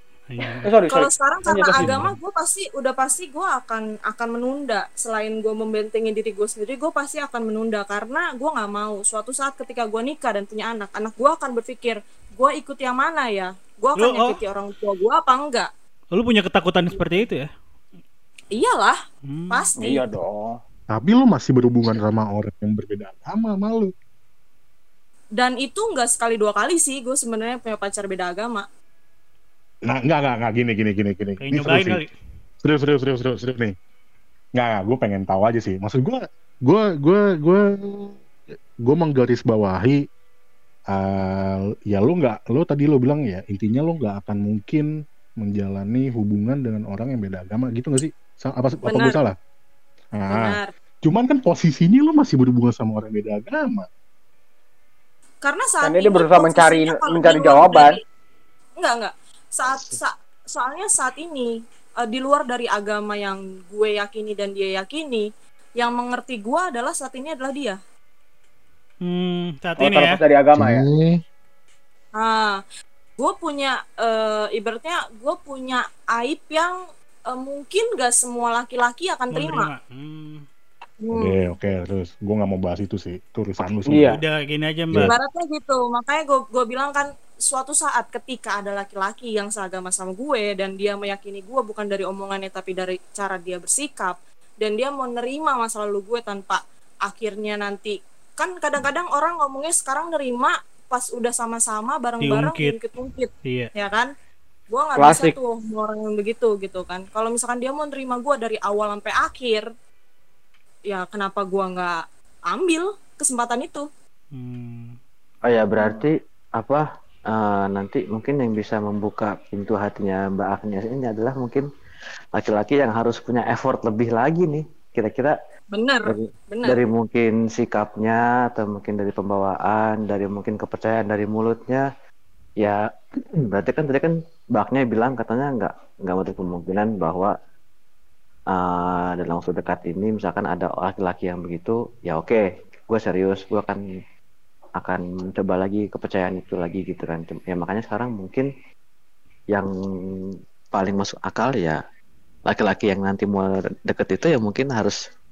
Eh, sorry kalau sorry. sekarang karena agama gue pasti udah pasti gue akan akan menunda. Selain gue membentengi diri gue sendiri gue pasti akan menunda. Karena gue nggak mau suatu saat ketika gue nikah dan punya anak anak gue akan berpikir gue ikut yang mana ya? Gue akan Lu, oh. nyakiti orang tua gue apa enggak? Lu punya ketakutan seperti itu ya? Iyalah Hmm. pasti. Iya dong. Tapi lo masih berhubungan sama orang yang berbeda agama sama lo dan itu nggak sekali dua kali sih gue sebenarnya punya pacar beda agama nah nggak nggak nggak gini gini gini gini. Kayak Ini nyobain seru sih. kali. Serius serius serius serius serius nih. Nggak nggak gue pengen tahu aja sih. Maksud gue gue gue gue gue menggarisbawahi eh ya lo nggak lo tadi lo bilang ya intinya lo nggak akan mungkin menjalani hubungan dengan orang yang beda agama. Gitu nggak sih? Sa- apa apa Benar. gue salah? Nah benar. Cuman kan posisinya lo masih berhubungan sama orang yang beda agama. Karena saat Karena dia ini berusaha mencari- mencari jawaban. dari- enggak enggak saat sa- soalnya saat ini eh, di luar dari agama yang gue yakini dan dia yakini yang mengerti gue adalah saat ini adalah dia hmm saat oh, ini ya dari agama ya nah gue punya eh, ibaratnya gue punya aib yang eh, mungkin gak semua laki-laki akan Mau terima nerima. Hmm. Hmm. Oke, oke, terus gue nggak mau bahas itu sih, itu urusan lu semua. Iya. udah gini aja mbak Ibaratnya gitu, makanya gue gue bilang kan suatu saat ketika ada laki-laki yang seagama sama gue dan dia meyakini gue bukan dari omongannya tapi dari cara dia bersikap dan dia mau nerima masa lalu gue tanpa akhirnya nanti kan kadang-kadang orang ngomongnya sekarang nerima pas udah sama-sama bareng-bareng Diungkit. ungkit-ungkit iya. ya kan? Gue nggak bisa tuh orang yang begitu gitu kan. Kalau misalkan dia mau nerima gue dari awal sampai akhir ya kenapa gue nggak ambil kesempatan itu? Hmm. Oh ya berarti apa eh, nanti mungkin yang bisa membuka pintu hatinya Mbak Agnes ini adalah mungkin laki-laki yang harus punya effort lebih lagi nih. Kira-kira bener dari, dari mungkin sikapnya atau mungkin dari pembawaan, dari mungkin kepercayaan dari mulutnya. Ya berarti kan tadi kan Agnes bilang katanya nggak nggak ada kemungkinan bahwa eh, dalam waktu dekat ini misalkan ada laki-laki yang begitu, ya oke, gue serius, gue akan akan mencoba lagi kepercayaan itu lagi gitu kan. Ya makanya sekarang mungkin yang paling masuk akal ya laki-laki yang nanti mau deket itu ya mungkin harus